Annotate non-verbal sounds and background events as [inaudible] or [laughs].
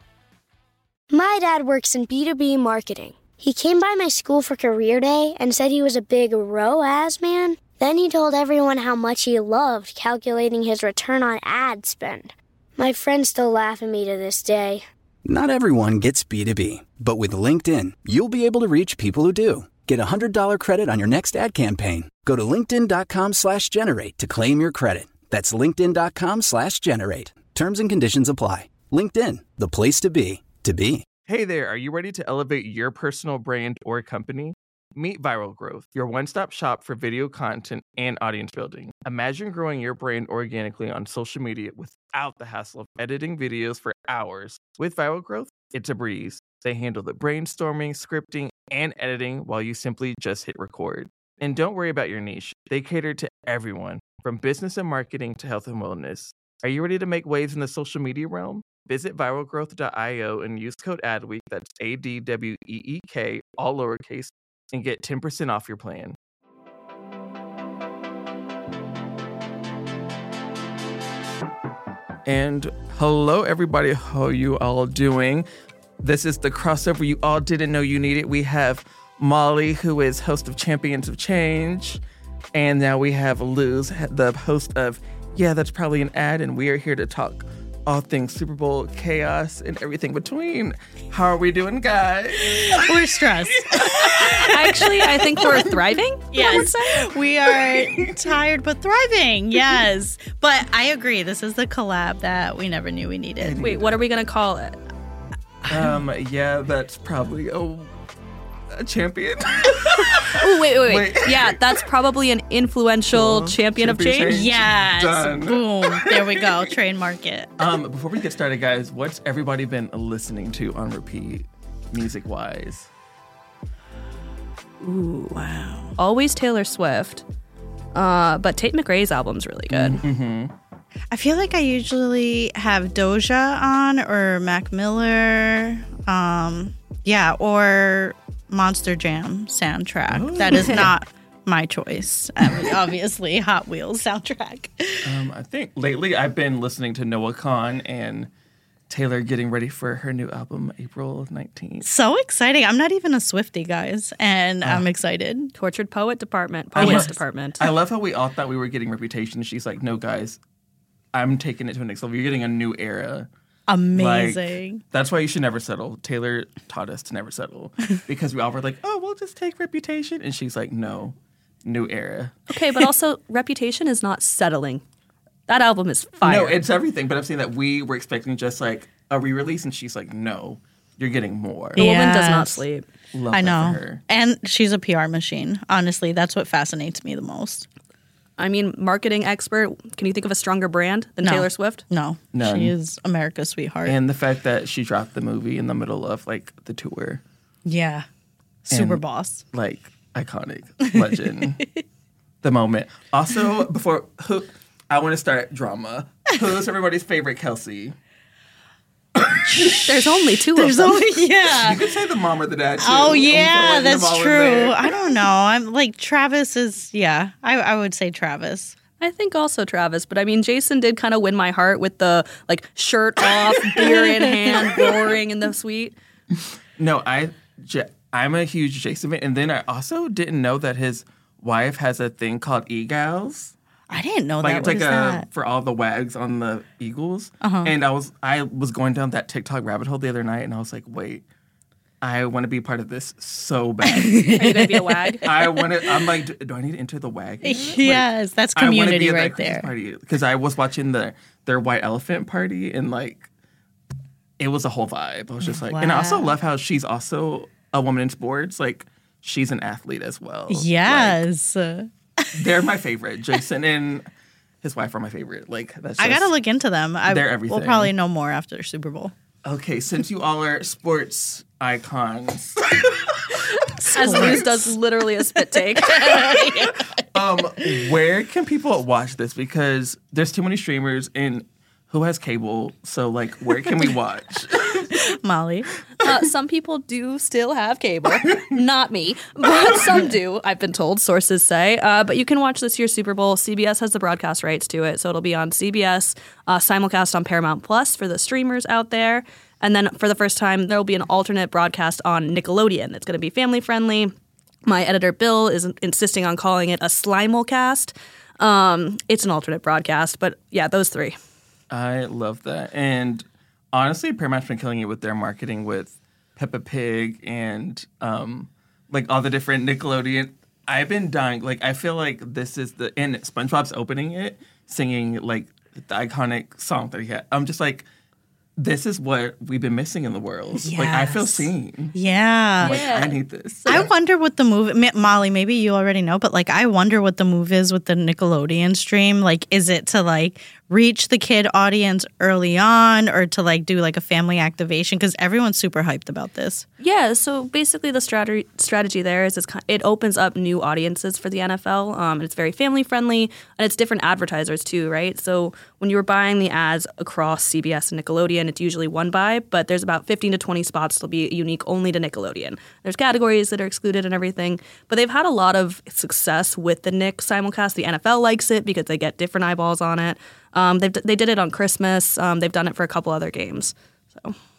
My dad works in B2B marketing. He came by my school for career day and said he was a big ROAS man. Then he told everyone how much he loved calculating his return on ad spend. My friends still laugh at me to this day. Not everyone gets B2B, but with LinkedIn, you'll be able to reach people who do. Get a $100 credit on your next ad campaign. Go to linkedin.com slash generate to claim your credit. That's linkedin.com slash generate. Terms and conditions apply. LinkedIn, the place to be, to be. Hey there, are you ready to elevate your personal brand or company? Meet Viral Growth, your one stop shop for video content and audience building. Imagine growing your brand organically on social media without the hassle of editing videos for hours. With Viral Growth, it's a breeze. They handle the brainstorming, scripting, and editing while you simply just hit record. And don't worry about your niche, they cater to everyone, from business and marketing to health and wellness. Are you ready to make waves in the social media realm? Visit viralgrowth.io and use code ADWEEK, that's A D W E E K, all lowercase, and get 10% off your plan. And hello, everybody. How you all doing? This is the crossover you all didn't know you needed. We have Molly, who is host of Champions of Change, and now we have Luz, the host of Yeah, that's probably an ad, and we are here to talk all things Super Bowl chaos and everything between. How are we doing, guys? We're stressed. Actually, I think [laughs] we're thriving. Yes. We are tired but thriving. Yes. But I agree. This is the collab that we never knew we needed. Wait, what are we going to call it? Um, yeah, that's probably a, a champion. [laughs] Oh, wait, wait, wait, Yeah, that's probably an influential Cool. champion of Champion change. change. Yes. Done. Boom. There we [laughs] go. Trademark it. um, before we get started, guys, what's everybody been listening to on repeat, music wise? Always Taylor Swift. Uh, but Tate McRae's album's really good. I feel like I usually have Doja on or Mac Miller. Um, yeah, or Monster Jam soundtrack. That is not my choice. I mean, obviously, Hot Wheels soundtrack. Um, I think lately I've been listening to Noah Khan and Taylor getting ready for her new album, April 19th. So exciting. I'm not even a Swifty, guys, and I'm excited. Tortured Poet Department, Poets Yes. Department. I love how we all thought we were getting reputation. She's like, no, guys, I'm taking it to the next level. You're getting a new era. Like, Amazing. that's why you should never settle. Taylor taught us to never [laughs] settle because we all were like, oh, we'll just take reputation. And she's like, no, new era. okay, but also Reputation is not settling. That album is fire. No, it's everything. But I'm saying that we were expecting just like a re release. And she's like, no, you're getting more. the woman does not Yes. sleep. Love I that know. For her. And she's a PR machine. Honestly, that's what fascinates me the most. I mean, marketing expert. Can you think of a stronger brand than No. Taylor Swift? No, None. she is America's sweetheart. And the fact that she dropped the movie in the middle of like the tour, yeah. Super And- boss. [laughs] like iconic, legend, the moment. Also, before who, I want to start drama. Who's everybody's favorite Kelsey? There's only two of them. Oh, [laughs] yeah. You could say the mom or the dad. Too. Oh, I'm yeah. throwing them That's all in true. there. I don't know. I'm like, Travis is, yeah, I, I would say Travis. I think also Travis, but I mean Jason did kind of win my heart with the like shirt off, beer in hand, roaring in the suite. No, I, J- I'm a huge Jason fan, and then I also didn't know that his wife has a thing called egals. I didn't know Like that. it's What like a [laughs] is that? Uh-huh. for all the wags on the Eagles. And I was I was going down that TikTok rabbit hole the other night, and I was like, wait, I want to be part of this so [laughs] bad. Are you gonna be [laughs] a wag? I want to. I'm like, do, do I need to enter the [laughs] wag? Yes, that's community right there. Because I was watching the their white elephant party and like it was a whole vibe. I was just like, and I also Wow. love how she's also a woman in sports. Like she's an athlete as well. Yes. Like, they're my favorite. Jason and his wife are my favorite. Like that's. I got to just- look into them. I, they're We'll everything. probably know more after [laughs] Super Bowl. Okay, since you all are sports icons, [laughs] As Luz does literally a spit take. um, where can people watch this? Because there's too many streamers and who has cable? So like, where can we watch? Molly. Uh, some people do still have cable, not me, but some do. I've been told sources say. Uh, but you can watch this year's Super Bowl. CBS has the broadcast rights to it, so it'll be on CBS uh, simulcast on Paramount Plus for the streamers out there. And then for the first time, there will be an alternate broadcast on Nickelodeon. It's going to be family friendly. My editor Bill is insisting on calling it a Slimalcast. Um, it's an alternate broadcast, but yeah, those three. I love that. And honestly, Paramount's been killing it with their marketing with Peppa Pig and um, like all the different Nickelodeon. I've been dying. Like I feel like this is the and SpongeBob's opening it, singing like the iconic song that he had. I'm just like, this is what we've been missing in the world. Like I feel Yes. seen. Yeah. Like I need this. I wonder what the move, Ma- Molly. Maybe you already know, but like, I wonder what the move is with the Nickelodeon stream. Like, is it to like reach the kid audience early on, or to like do like a family activation? Because everyone's super hyped about this. Yeah, so basically the strategy strategy there is it's, ki- it opens up new audiences for the NFL. Um, and it's very family friendly, and it's different advertisers too, right? So when you were buying the ads across CBS and Nickelodeon, it's usually one buy, but there's about 15 to 20 spots that'll be unique only to Nickelodeon. There's categories that are excluded and everything, but they've had a lot of success with the Nick simulcast. The NFL likes it because they get different eyeballs on it. Um, they've, d- they did it on Christmas. Um, they've done it for a couple other games.